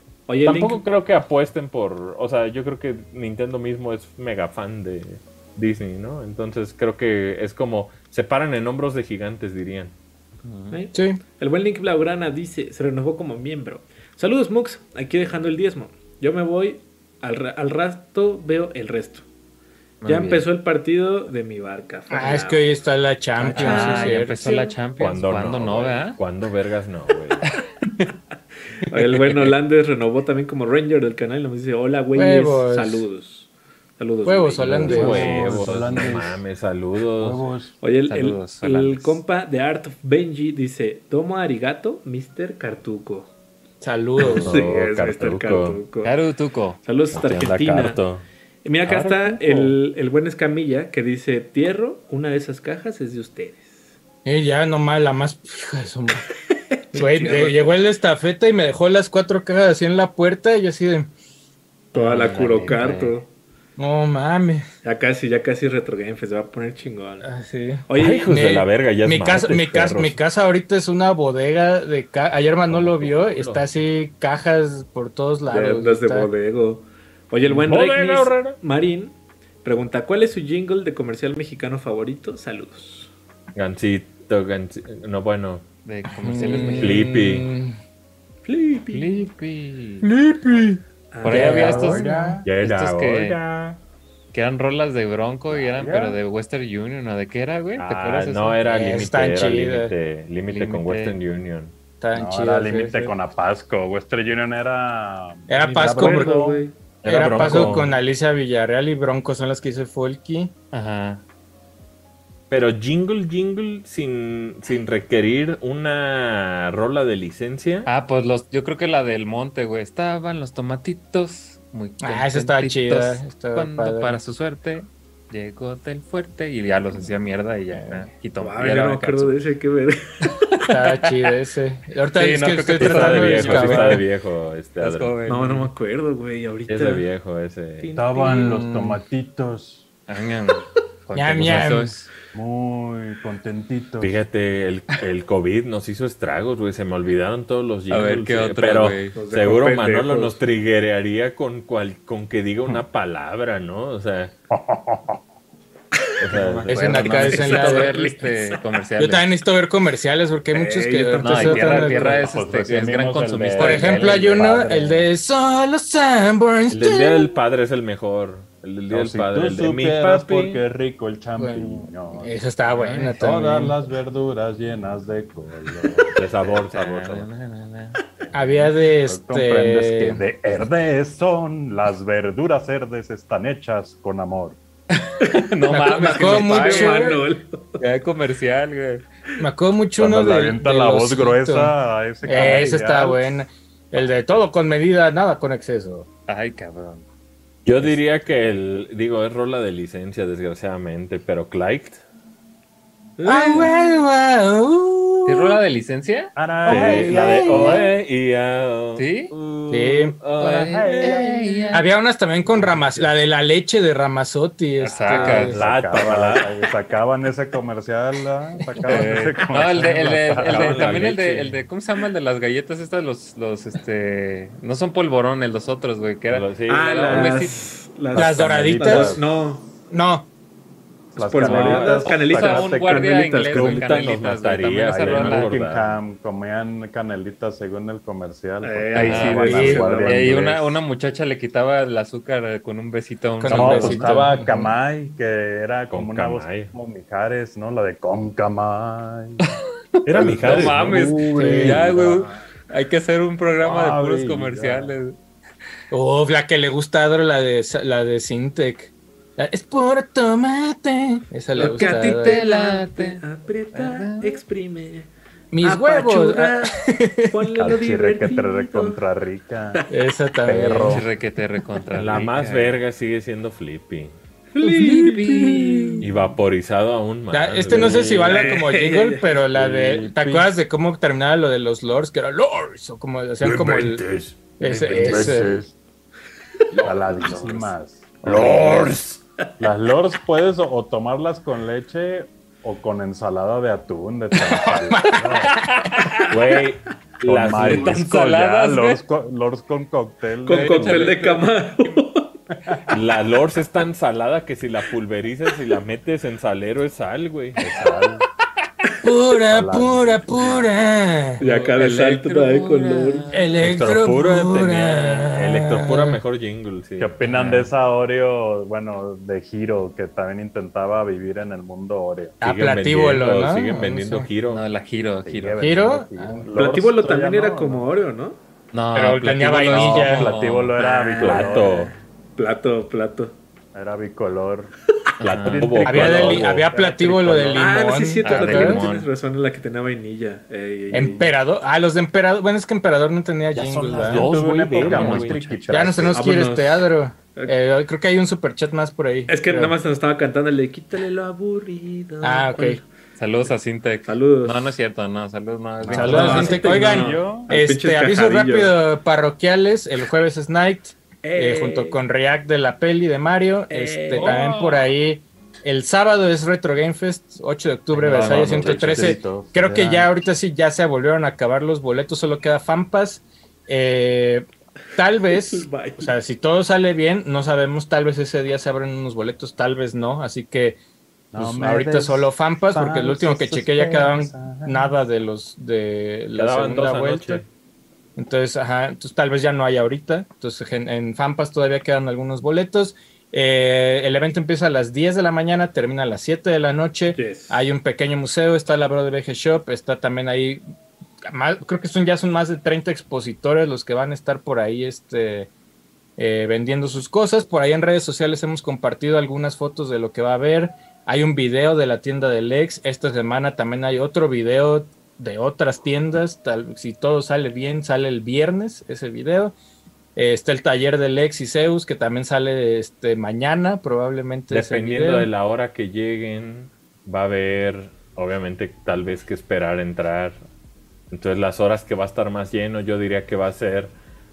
Oye, Tampoco Link, creo que apuesten por. O sea, yo creo que Nintendo mismo es mega fan de Disney, ¿no? Entonces creo que es como. Se paran en hombros de gigantes, dirían. ¿eh? Sí. El buen Link Blaugrana dice, se renovó como miembro. Saludos, Mux, aquí dejando el diezmo. Yo me voy, al, al rato veo el resto. Muy ya bien. empezó el partido de mi barca. Ah, es que hoy está la Champions. Ah, sí, ya empezó la Champions. ¿Cuándo, ¿Cuándo, no? no, verdad? ¿Cuándo vergas no, güey? El buen Holandes renovó también como Ranger del canal y nos dice, hola, güeyes, saludos. Saludos. Huevos güey. holandes. Huevos, no mames, saludos. Huevos. Oye, el, el- Saludos, el compa de Art of Benji dice, tomo arigato, Mr. Cartuco. Saludos. No, sí, es Cartuco. Mr. Cartuco. Claro, Tuco. Saludos hasta ¿Qué onda, Argentina. Mira, acá está Cartuco. el, el buen Escamilla que dice, Tierro, una de esas cajas es de ustedes. Y ya nomás la más. Hija de su madre. Güey, eh, llegó el estafeta y me dejó las cuatro cajas así en la puerta y yo así de. Toda la Curocarto. No mames. Ya casi, ya casi Retro Game Fest, se va a poner chingón. Así. Oye, Ay, hijos de la verga, ya es mi, casa, martes, mi, casa, mi casa ahorita es una bodega de ca- ayer Manuel lo vio, está así cajas por todos lados. las de bodego. Oye, el buen Bodega. Marín pregunta, ¿cuál es su jingle de comercial mexicano favorito? Saludos. Gancito, gancito. No, bueno. De comerciales Mm, mexicanos. Flippy. Flippy. Flippy. Flippy. Por ahí había estos. Ya era estos que, que eran rolas de Bronco y eran, pero de Western Union, ¿o de qué era, güey? ¿Te Ah, acuerdas no eso? era límite, límite. Límite con. Western Union. Tan No, chido. era límite sí. con Apasco. Western Union era. Era Pasco, güey. Era Era, con Alicia Villarreal y Bronco son las que hizo Folky. Ajá. Pero jingle, jingle, sin, sin requerir una rola de licencia. Ah, pues los, yo creo que la del monte, güey. Estaban los tomatitos muy Ah, esa estaba chida, estaba Cuando padre. para su suerte llegó del fuerte y ya los hacía mierda y ya. ah, quitó. Wow, ya yo era no me acuerdo de ese, qué ver. Estaba chido ese. Ahorita Sí, es no, que creo estoy que Sí está tratando de viejo, está de viejo. Este. No, no me acuerdo, güey, ahorita. es de viejo ese. Estaban los tomatitos Ah, ñam. Ñam. Muy contentitos. Fíjate, el, el COVID nos hizo estragos, güey. Se me olvidaron todos los A ver, jingles, ¿qué eh, otro, Pero seguro pendejos. Manolo nos triguearía con, cual, con que diga una palabra, ¿no? O sea... o sea, Ese en Bueno, acá no es en la ver este, comerciales. Yo también necesito ver comerciales porque hay muchos Ey, que yo No, tierra, tratan de- tierra es, Pues este, recién es gran consumista. Por ejemplo, hay uno, el de Solo Sanborns. el del Día del Padre es el mejor. El del Día No, del si Padre. tú El de mi supieras papi. porque es rico el champiñón. Esa está buena Todas también. las verduras llenas de color. De sabor, sabor, sabor. Había de Pues comprendes que este. de herdes son las verduras herdes están hechas con amor. No Me mames, que acuerdo me mucho. Ya de comercial, güey. Me acuerdo mucho Cuando uno le de. avienta del la voz osito. gruesa a ese Esa está ya. buena. El de todo con medida, nada con exceso. Ay, cabrón. Yo diría que el... Digo, es rola de licencia, desgraciadamente. Pero Clyde... Güey, uh. ¿Sí rola de licencia? Sí, la de. Oe y ¿Sí? Sí. oe. Había unas también con Ramas, la de la leche de Ramazotti. este, Sacas. La- sacaban, sacaban ese comercial, ¿ah? Sacaban Eh, ese No, comercial. el de, el de, el de- La también el de, leche. el de, ¿cómo se llama el de las galletas estas? Los, los, este, no son polvorones, los otros, güey, que era, sí, Ah, las, las, Las doraditas. no, No, Las canelitas. Usa un guardia canelitas, inglés, güey, canelitas, canelitas, comían canelitas según el comercial. Eh, ahí sí, güey, Y una, una muchacha le quitaba el azúcar con un besito a un Con No, pues besito. estaba Kamai, que era como una voz como Mijares, ¿no? La de Con Kamai. Era Mijares, ¿no? mames, Uy, ya, güey. no. Hay que hacer un programa de puros comerciales. Uf, la que le gusta a Adro, la de, la de Sintec. Es puro tomate. Esa le Lo que gusta. a ti Adro. te late, aprieta, exprime. Mis huevos. ah, Ponle lo divertido. recontra rica. Esa también. Perro. Chirre que te recontra. La más verga sigue siendo Flippy. Flippy. Y vaporizado aún más. La- este no sé si vale como jingle, pero la de. ¿Te acuerdas de cómo terminaba lo de los lords? Que era lords, o como hacían como el. Ese, ese. Lords. Las lors puedes o, o tomarlas con leche o con ensalada de atún. De Güey, Con Las marisco tan ya, saladas, güey. lords con, lords con cóctel. Con de- cóctel de camarón. La Lors es tan salada que si la pulverizas y la metes en salero es sal, güey. de sal. Pura, pura, pura. Y acá de salto trae color. Electropura tenía. Electropura. Electropura mejor jingle, sí. ¿Qué opinan de esa Oreo, bueno, de Hiro, que también intentaba vivir en el mundo Oreo? Ah, Siguen platíbulo, vendiendo- ¿no? Siguen vendiendo giro. No, la giro, giro. ¿Giro? Ah. Platíbulo también era como. Oreo, ¿no? No, Pero tenía vainilla. no. Platíbulo era bicolor. Plato. Plato, plato. Era bicolor. Había Había, de li- lobo. había platíbulo de limón. Ah, no, sí, cierto, Ah, de platíbulo limón. tienes razón, es la que tenía vainilla. Ey, ey, ey. Emperador. Ah, los de Emperador. Bueno, es que Emperador no tenía Ya jingles. Ya no se nos quiere este adro. Eh, creo que hay un superchat más por ahí. Es que Creo. nada más nos estaba cantando el de quítale lo aburrido. Ah, ok. Saludos a Sintex. Saludos. No, no es cierto, no, saludos no. Saludos, No, gente. sí, Oigan, no. Este aviso cajadillo. rápido parroquiales. El jueves es Night. Eh, Ey. junto con React de la peli de Mario. Este, Ey. También por ahí. El sábado es Retro Game Fest, 8 de octubre, va, Versalles vamos, 113. chistecitos, Creo que ya. ahorita sí ya se volvieron a acabar los boletos, solo queda Fampas. Eh, tal vez, o sea, si todo sale bien, no sabemos, tal vez ese día se abren unos boletos, tal vez no, así que No pues, ahorita solo Fampas, porque el último que chequé ya quedaban nada de los de la Quedaban segunda dos vuelta. anoche. Entonces, ajá, entonces tal vez ya no hay ahorita. Entonces en, en Fampas todavía quedan algunos boletos. Eh, el evento empieza a las 10 de la mañana, termina a las 7 de la noche. Yes. Hay un pequeño museo, está la Brother VG Shop, está también ahí. más- creo que son ya son más de 30 expositores los que van a estar por ahí este, eh, vendiendo sus cosas. Por ahí en redes sociales hemos compartido algunas fotos de lo que va a haber. Hay un video de la tienda del ex. Esta semana también hay otro video de otras tiendas. Tal, si todo sale bien, sale el viernes ese video. Eh, está el taller del Zeus, que también sale este, mañana, probablemente. Dependiendo de la hora que lleguen, va a haber, obviamente, tal vez que esperar entrar. Entonces, las horas que va a estar más lleno, yo diría que va a ser